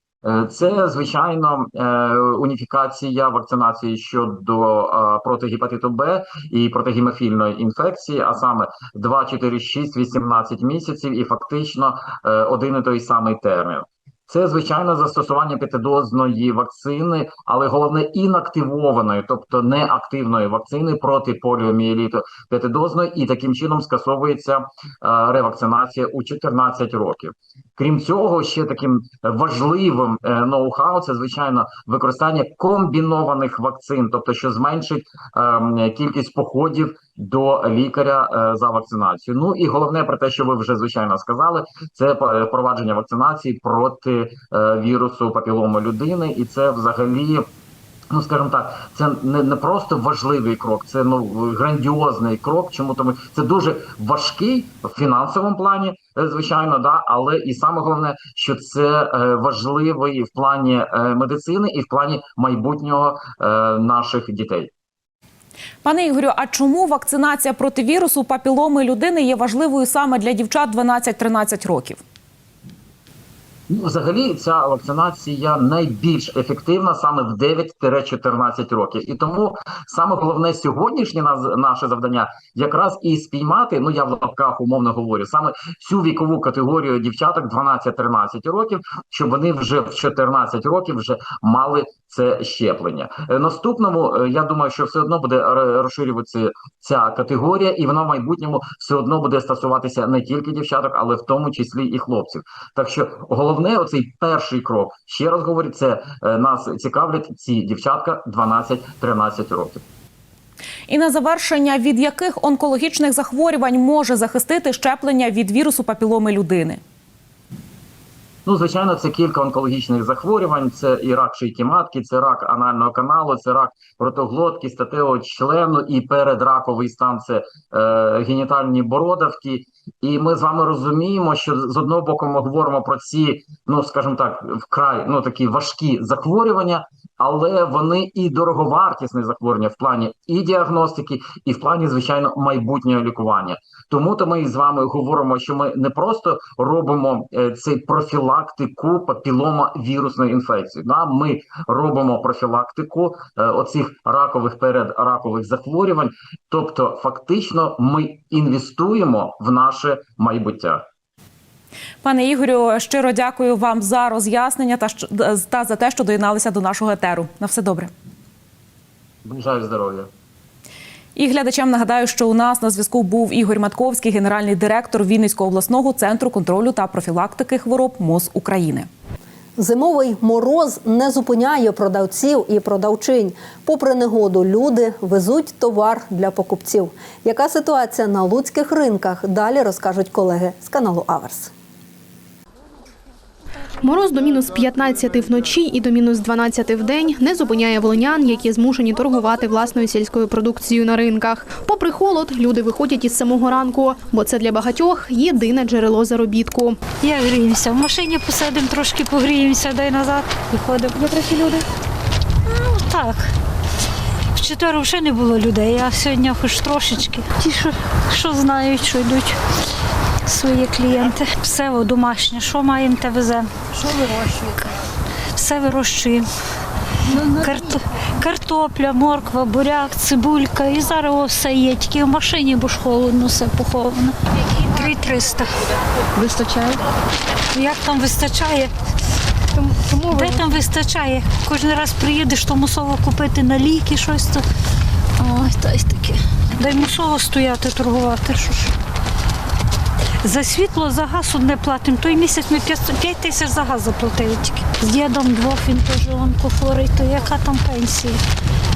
Е, Це звичайно е, уніфікація вакцинації щодо е, проти гепатиту Б і проти гемофільної інфекції, а саме 2, 4, 6, 18 місяців, і фактично один і той самий термін. Це звичайно застосування п'ятидозної вакцини, але головне інактивованої, тобто неактивної вакцини проти поліомієліту п'ятидозної, і таким чином скасовується е, ревакцинація у 14 років. Крім цього, ще таким важливим е, ноу-хау це звичайно використання комбінованих вакцин, тобто що зменшить ем, кількість походів до лікаря е, за вакцинацією. Ну і головне про те, що ви вже звичайно сказали, це е, провадження вакцинації проти е, вірусу папілому людини, і це взагалі. Ну, скажімо так, це не, не просто важливий крок, це ну грандіозний крок. Чому тому це дуже важкий в фінансовому плані, е, звичайно, да, але і саме головне, що це е, важливий в плані медицини і в плані майбутнього наших дітей. Пане Ігорю, а чому вакцинація проти вірусу папіломи людини є важливою саме для дівчат 12-13 років? Ну, взагалі, ця вакцинація найбільш ефективна саме в 9-14 років. І тому саме головне сьогоднішнє наше завдання якраз і спіймати. Ну я в лапках умовно говорю, саме цю вікову категорію дівчаток 12-13 років, щоб вони вже в 14 років вже мали це щеплення. Е, Наступному е, я думаю, що все одно буде розширюватися ця категорія, і вона в майбутньому все одно буде стосуватися не тільки дівчаток, але в тому числі і хлопців. Так що головне, оцей перший крок, ще раз говорю, це е, нас цікавлять ці дівчатка 12-13 років. І на завершення, від яких онкологічних захворювань може захистити щеплення від вірусу папіломи людини? Ну, звичайно, це кілька онкологічних захворювань. Це і рак шийки матки, це рак анального каналу, це рак ротоглотки, статевого члену і передраковий стан це е, генітальні бородавки. І ми з вами розуміємо, що з одного боку ми говоримо про ці, ну скажімо так, вкрай ну такі важкі захворювання, але вони і дороговартісні захворювання в плані і діагностики, і в плані, звичайно, майбутнього лікування. Тому то ми з вами говоримо, що ми не просто робимо е, цей профілактику папілома вірусної інфекції. Да? Ми робимо профілактику е, оцих ракових передракових захворювань. Тобто, фактично, ми інвестуємо в наше майбуття. Пане Ігорю, щиро дякую вам за роз'яснення та, та за те, що доєдналися до нашого етеру. На все добре. Бажаю здоров'я. І глядачам нагадаю, що у нас на зв'язку був Ігор Матковський, генеральний директор Вінницького обласного центру контролю та профілактики хвороб МОЗ України. Зимовий мороз не зупиняє продавців і продавчинь. Попри негоду, люди везуть товар для покупців. Яка ситуація на луцьких ринках? Далі розкажуть колеги з каналу Аверс. Мороз до мінус 15 вночі і до мінус 12 в день не зупиняє волинян, які змушені торгувати власною сільською продукцією на ринках. Попри холод, люди виходять із самого ранку, бо це для багатьох єдине джерело заробітку. Я гріємося. В машині посидимо, трошки погріємося, дай назад, виходимо. Є трохи люди. Ну, так. Вчора вже не було людей, а сьогодні хоч трошечки. Ті, що, що знають, що йдуть свої клієнти. Все домашнє, що маємо, те веземо. Що вирощуєте? Все вирощуємо. Карт... Картопля, морква, буряк, цибулька. І зараз все є. Тільки в машині, бо ж холодно, все поховано. 3-300. Вистачає? Як там вистачає? Тому, Де там вистачає? Кожен раз приїдеш, то мусово купити на ліки щось. То... Ой, та й таке. Дай мусово стояти, торгувати. Що ж. За світло, за газ не платимо. Той місяць ми 5 тисяч за газ заплатили тільки. З дідом двох він теж онкохворий, то яка там пенсія?